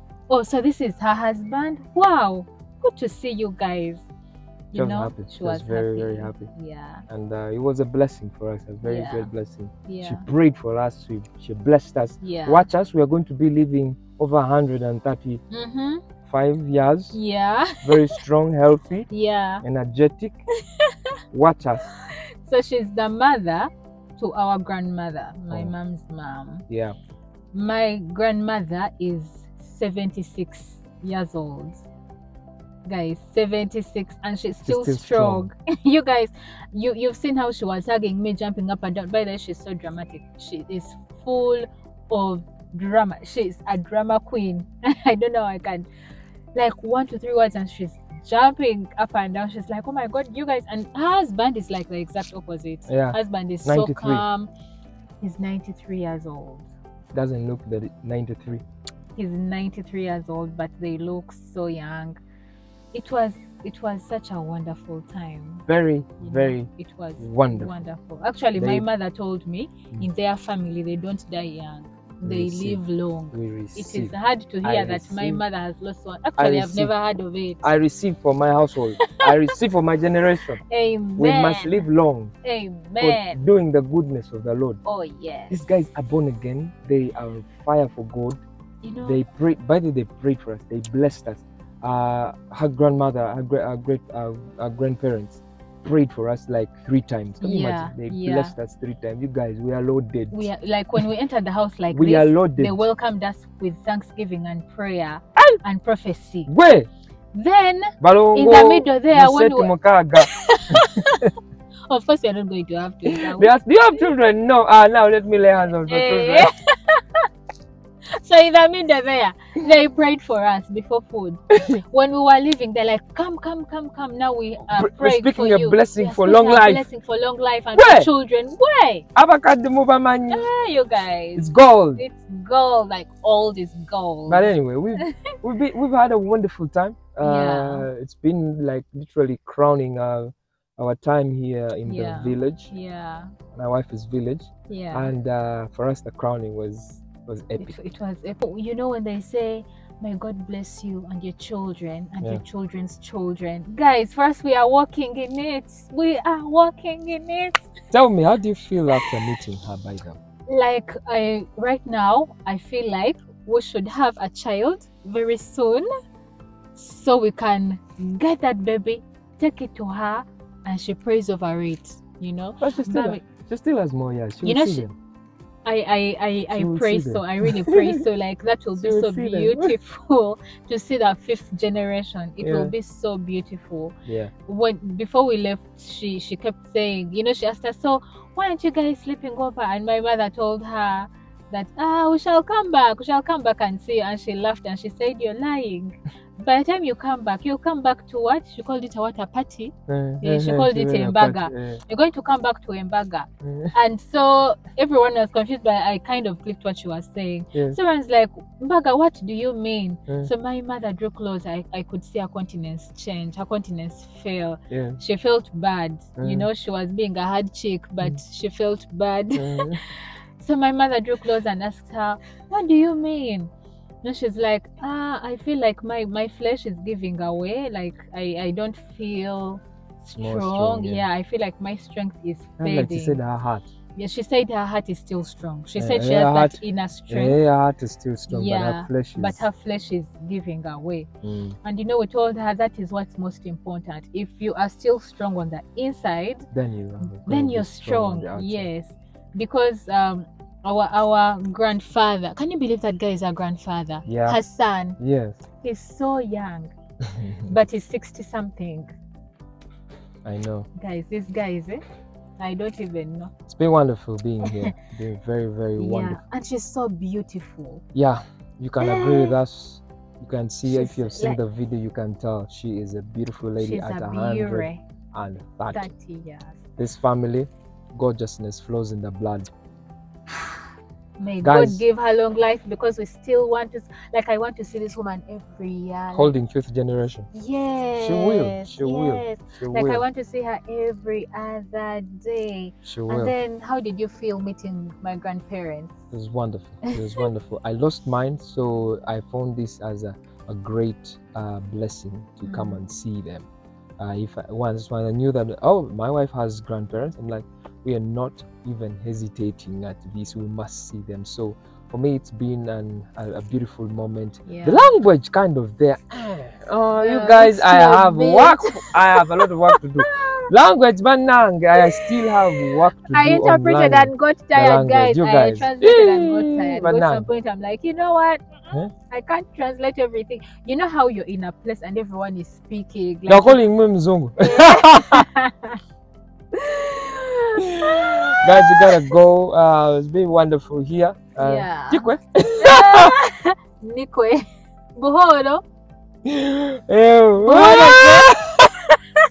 Oh, so this is her husband? Wow, good to see you guys." She You was know, happy. she She was was very, happy. very happy. Yeah, And uh, it was a blessing for us, a very Yeah. great blessing. She prayed for us. She, she blessed us. yeah. Watch us. We are going to be living over 135 Mm-hmm. years. Yeah, Very strong, healthy, yeah. energetic. Watch us. So she's the mother to our grandmother, my Oh. mom's mom. Yeah. My grandmother is 76 years old. Guys, 76 and she's still, still strong. you guys, you you've seen how she was hugging me, jumping up and down. By the way, she's so dramatic. She is full of drama. She's a drama queen. I don't know I can like one to three words and she's jumping up and down. She's like, Oh my god, you guys and her husband is like the exact opposite. Yeah. Husband is 93. so calm. He's 93 years old. Doesn't look that 93. He's 93 years old, but they look so young. It was it was such a wonderful time. Very, you know. very it was wonderful. wonderful. Actually, They- my mother told me Mm. in their family they don't die young. They Receive. live long. We receive. is hard to I hear that my mother has lost one. Actually, I've never heard of it. I receive for my household. I receive for my generation. Amen. We must live long Amen. for doing the goodness of the Lord. Oh yes. These guys are born again. They are on fire for God. you know. They pray. By the way, they prayed for us. They blessed us. Uh, her grandmother, her, her great, uh, her grandparents prayed for us like three times. Can you Yeah, imagine? They yeah. blessed us three times. You guys, we are loaded. we are like when we entered the house like We this. are loaded. They welcomed us with thanksgiving and prayer and prophecy. Where? Then, Balongo, in the middle there, when we, of course, we are not going to have They ask, Do you have children? No. Ah, now let me lay hands on the Eh. children. so in the middle there, they prayed for us before food. when we were leaving, they're like, "Come, come, come, come! Now we are We're speaking for a you. blessing for long life. Blessing for long life and Where? for children. Where? Abakade Mubamanyi. Ah, you guys. It's gold. It's gold, like all this gold. But anyway, we've we've, been, we've had a wonderful time. Uh, Yeah. It's been like literally crowning our our time here in Yeah. the village. Yeah. My wife is village, Yeah. and uh, for us the crowning was was it, epic. it was epic. You know when they say, "May God bless you and your children and your children's children." Guys, first we are walking in it. We are walking in it. Tell me, how do you feel after meeting her by the way? Like I right now, I feel like we should have a child very soon, so we can get that baby, take it to her, and she prays over it. You know. But she still, But- she still has more years. She You know, she- them. I I I, I pray so. them. I really pray so. Like that will She be will so beautiful to see that fifth generation. It Yeah. will be so beautiful. Yeah. When before we left, she she kept saying, you know, she asked us, so why aren't you guys sleeping over? And my mother told her that ah we shall come back, we shall come back and see. And she laughed and she said, you're lying. By the time you come back, you'll come back to what? She called it a? A party. Eh, yeah, she eh, eh, called it a Embaga. You're going to come back to Embaga. And so everyone was confused, but I kind of clicked what she was saying. Yeah. So like, Mbaga, what do you mean? Yeah. So my mother drew close. I, I could see her countenance change. Her countenance. Yeah. She felt bad. You Mm. know, she was being a hard chick, but mm. she felt bad. So my mother drew close and asked her, What do you mean? And she's like, Ah, I feel like my, my flesh is giving away. Like I, I don't feel strong. strong, yeah. yeah. I feel like my strength is And fading. like she said, her heart. Yeah, she said her heart is still strong. She Yeah, said she has heart- that inner strength. Yeah, her heart is still strong, but Yeah, her flesh is. but her flesh is giving away. Mm. And you know, we told her that is what's most important. If you are still strong on the inside, Then you. are then you're on strong. outside. Yes, because um, our our grandfather. Can you believe that guy is our grandfather? Yeah. Hassan. Yes. He's so young, but he's sixty something. I know. Guys, this guy is. Eh? I don't even know. It's been wonderful being here. been very, very wonderful. Yeah, and she's so beautiful. Yeah, you can agree with us. You can see if you've seen like- the video, you can tell she is a beautiful lady She's at a hundred and. Thirty years. This family, gorgeousness flows in the blood. May Guys. God give her long life because we still want to, like, I want to see this woman every year. Holding fifth generation. Yes. She will. She will. She Like, I want to see her every other day. She will. And then, how did you feel meeting my grandparents? It was wonderful. It was wonderful. I lost mine, so I found this as a, a great uh, blessing to come Mm. and see them. Uh, if I, once when I knew that, oh, my wife has grandparents, I'm like, we are not even hesitating at this. We must see them. So for me, it's been an, a, a beautiful moment. Yeah. The language kind of there. Oh, you Uh, guys, I have bit- work. I have a lot of work to do. Language, banang. I still have work to I do. on interpreted and got tired, guys. you I translated and got tired. At now- some point, I'm like, you know what? I can't translate everything. You know how you're in a place and everyone is speaking. They're calling me mzungu. Guys, we gotta go. Uh, it's been wonderful here. Uh, Yeah. Nikwe. Buhoro. Ew.